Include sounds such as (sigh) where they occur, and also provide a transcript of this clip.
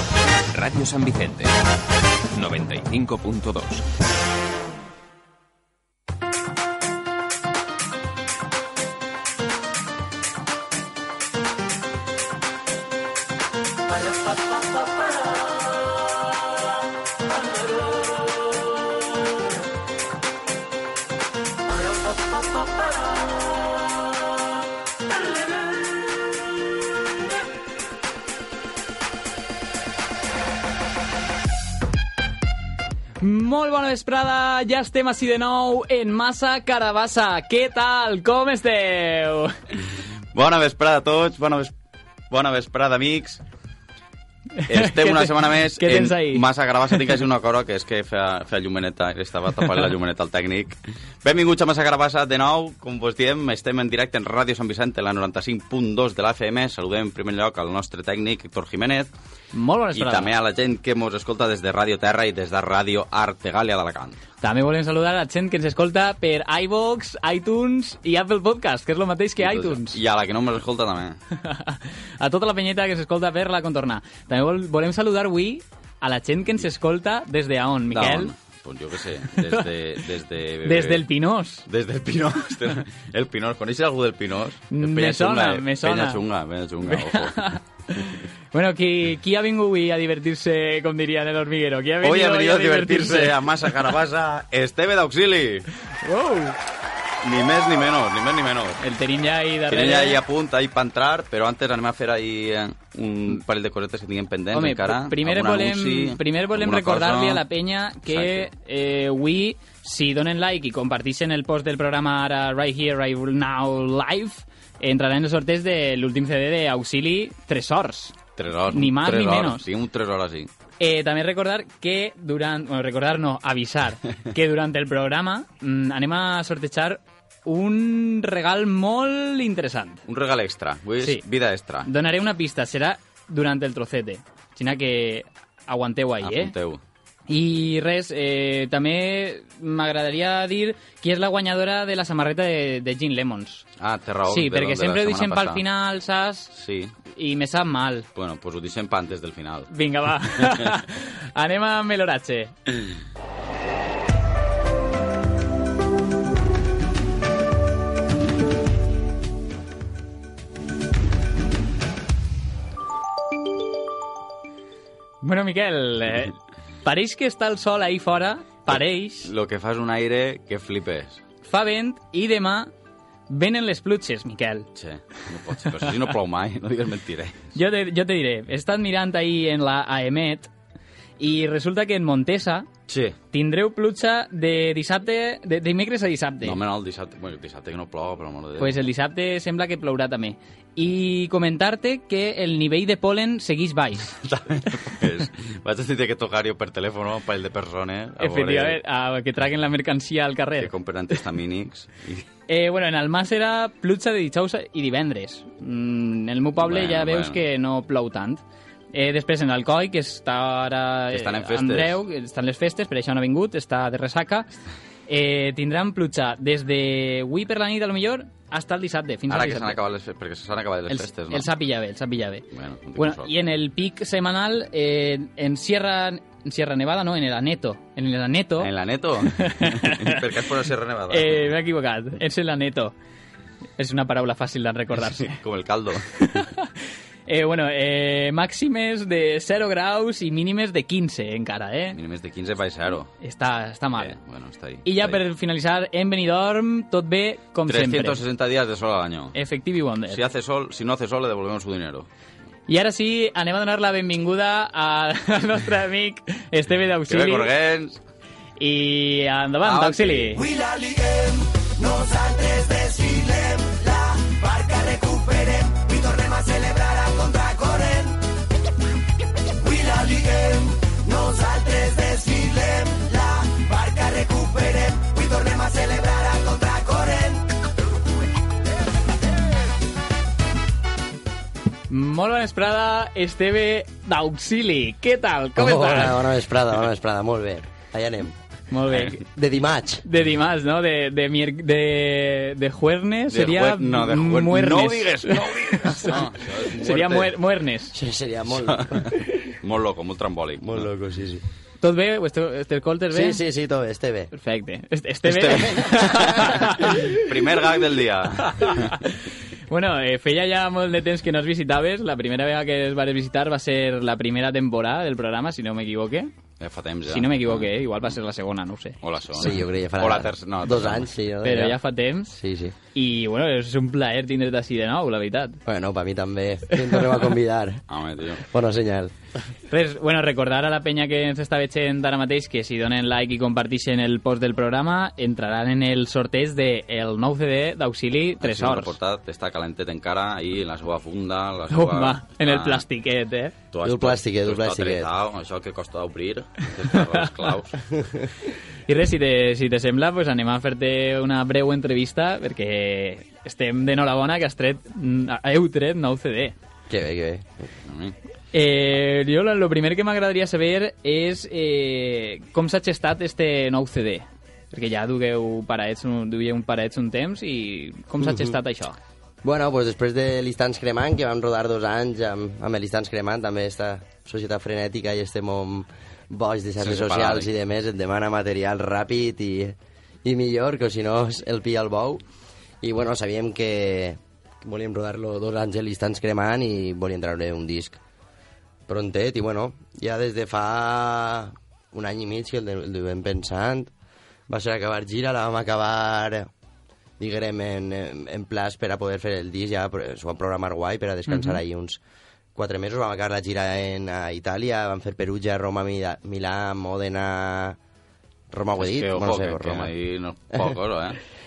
Radio San Vicente 95.2 Molt bona vesprada, ja estem així de nou en Massa Carabassa. Què tal? Com esteu? Bona vesprada a tots, bona, ves... bona vesprada, amics. (laughs) Estem Què una te- setmana més què en tens ahí? Massa Carabassa. Tinc així una cosa que és que feia, feia llumeneta, estava tapant la llumeneta al tècnic. Benvinguts a Massa Carabassa de nou. Com vos diem, estem en directe en Ràdio Sant Vicente, la 95.2 de l'AFM. Saludem en primer lloc al nostre tècnic, Héctor Jiménez, Molt bona i vesprada. també a la gent que ens escolta des de Ràdio Terra i des de Ràdio Artegàlia d'Alacant. també volem saludar a la gent que ens escolta per iVox, iTunes i Apple Podcast, que és el mateix que iTunes. I a la que no ens escolta també. a tota la penyeta que ens escolta per la contorna. També vol, volem saludar avui a la gent que ens escolta des de on, Miquel? D'on? Pues Doncs, jo què sé, des de... Des, de... Des del Pinós. Des del Pinós. (laughs) este, El Pinós. Coneixes algú del Pinós? eh, Me sona, me sona. Penya xunga, penya xunga, ojo. Bueno, qui, qui ha vingut avui a divertir-se, com dirien el hormiguero? Qui ha Hoy venido ha venido a hoy divertirse a Massa Carabassa Esteve d'Auxili. Wow. Ni més ni menys, ni més ni menys. El tenim ja ahí darrere. Tenen ja ahí a punt, ahí per entrar, però antes anem a fer ahí eh, un parell de cosetes que tinguem pendents Home, encara. pr- primer Algun volem, anunci, primer volem alguna recordar-li cosa. a la penya que Exacte. eh, avui, si donen like i comparteixen el post del programa ara Right Here, Right Now Live, entraran en el sorteig de l'últim CD d'Auxili Tres Horts. Tres hores. ni más tres ni hores. menos. Tinc un tres hores, sí. Eh, també recordar que durant... Bueno, recordar no, avisar que durant el programa mm, anem a sortejar un regal molt interessant. Un regal extra. Vull Sí. sí. vida extra. Donaré una pista, serà durant el trocete. Xina que aguanteu ahí, eh? Apunteu. I res, eh, també m'agradaria dir qui és la guanyadora de la samarreta de, de Gin Lemons. Ah, té raó. sí, de- de perquè la sempre ho setmana deixem pel passada. final, saps? Sí. I me sap mal. Bueno, pues ho deixem pa antes del final. Vinga, va. Anem amb l'oratge. Bueno, Miquel, eh, pareix que està el sol ahí fora, pareix, Lo que fas un aire que flipes. fa vent i demà venen les plutxes, Miquel. Che, no pot ser, però si no plou mai, no digues mentires. Jo te, jo te diré, he estat mirant ahir en la AEMET i resulta que en Montesa, Che, Tindreu pluja de dissabte, de, de dimecres a dissabte. no me el dissabte, bueno, el dissabte que no plou, però amor de Déu. pues el dissabte sembla que plourà també. I comentar-te que el nivell de polen segueix (laughs) baix. pues, vaig a sentir que tocar jo per telèfon a un parell de persones. a veure Efectivament, a que traguen la mercancia al Que carrer. compren antihistamínics. I... Eh, bueno, en Almàssera, pluja de dijous i divendres. Mm, en el meu poble Bueno, ja veus bueno. que no plou tant. Eh, després en Alcoi, que està ara... Que estan en eh, festes. Andreu, que estan les festes, per això no ha vingut, està de ressaca. Eh, tindran pluja des de avui per la nit, a lo millor, fins al dissabte. Fins Ara al que s'han dissabte. acabat les festes, perquè s'han acabat les El, festes, no? el sap Villave, el sap Villave. Bueno, no Bueno, y en el pic semanal eh, en Sierra en Sierra Nevada, no, en el Aneto. En el Aneto. En (laughs) la Neto? per què es posa Serra Nevada? Eh, M'he equivocat, és el Aneto. És una paraula fàcil de recordar-se. Com el caldo. Eh, bueno, eh, màximes de 0 graus i mínimes de 15 encara, eh? Mínimes de 15 baixar-ho. Està, està mal. Eh, bueno, està ahí. I ja està ahí. per finalitzar, en Benidorm, tot bé, com 360. 360 días de sol al año. sempre. Efectivi Wonder. Si hace sol, si no hace sol, le devolvemos su dinero. I ara sí, anem a donar la benvinguda (laughs) al nostre amic Esteve Que ve d'Auxili. Corguens! I endavant, Avanti. d'Auxili. We la liguem, nosaltres desfilem, la barca recuperem i tornem a celebrar a contracorrent. We la liguem, nosaltres desfilem, la barca recuperem i tornem a celebrar a contracorrent. Molt bona vesprada, Esteve d'Auxili. Què tal? Com Oh, estàs? Bona, bona vesprada, bona vesprada, molt bé. Allà anem. Molt bé. Eh. De Dimash. De Dimas, ¿no? De, de, mier- de, de Juernes De sería juer- no, de juer- Muernes. No digues, no (laughs) digues. No, això és Seria muer muerte. Muernes. Això seria molt... Molt loco, molt trambòlic. molt loco, sí, sí. Tot bé? Este, este col, tot bé? Sí, sí, sí, tot bé, este bé. Perfecte. Este, este bé? (laughs) Primer gag del dia. (laughs) bueno, eh, feia ja molt de temps que no es visitaves. La primera vegada que es vas visitar va ser la primera temporada del programa, si no m'equivoque. Ja fa temps, ja. Ah. Si no m'equivoque, eh? igual va ser la segona, no ho sé. O la segona. Sí, jo crec que ja farà O la tercera. No, dos tercera. anys, sí. No? Però ja fa temps. Sí, sí. I, bueno, és un plaer tindre't així de nou, la veritat. Bueno, para mí también. ¿Quién te va a convidar? Home, tio. Bueno, señal. Res, bueno, recordar a la penya que ens està veient ara mateix que si donen like i comparteixen el post del programa entraran en el sorteig del el nou CD d'Auxili Sí, 3 l'ha Horts. portat, està calentet encara, i la seva funda, la seva... Oh, va, en el Ah, plastiquet, eh? tu has Dur plàstic, eh, tu dur has tot plàstic, eh. tretau, Això que costa obrir, les claus. I res, si te, si te sembla, pues anem a fer-te una breu entrevista perquè estem d'enhorabona que has tret, mm, heu tret nou CD. Qué bé, qué bé. Eh, jo lo- lo primer que m'agradaria saber és eh, com s'ha gestat este nou CD. Perquè ja dugueu parets, un, duia un parets un temps i com s'ha gestat això? Bueno, pues després de l'Instants Cremant, que vam rodar dos anys amb, amb l'Instants Cremant, també esta societat frenètica i este món boig de xarxes Sense socials paràleg. i de més et demana material ràpid i, i millor, que si no es- el pilla el bou. I bueno, sabíem que volíem rodar-lo dos anys a l'Instants Cremant i volíem treure un disc prontet i bueno, ja des de fa un any i mig que el, el duem pensant va ser acabar gira, la vam acabar diguem en, en, en plaç per a poder fer el disc ja però s'ho vam programar guai per a descansar Mhm. mm -hmm. ahir uns quatre mesos vam acabar la gira en, a Itàlia vam fer Perugia, Roma, Mila, Milà Mòdena Roma ho he dit? que, ojo, no sé, que, que Roma. ahí no és poc, oro, eh? (laughs)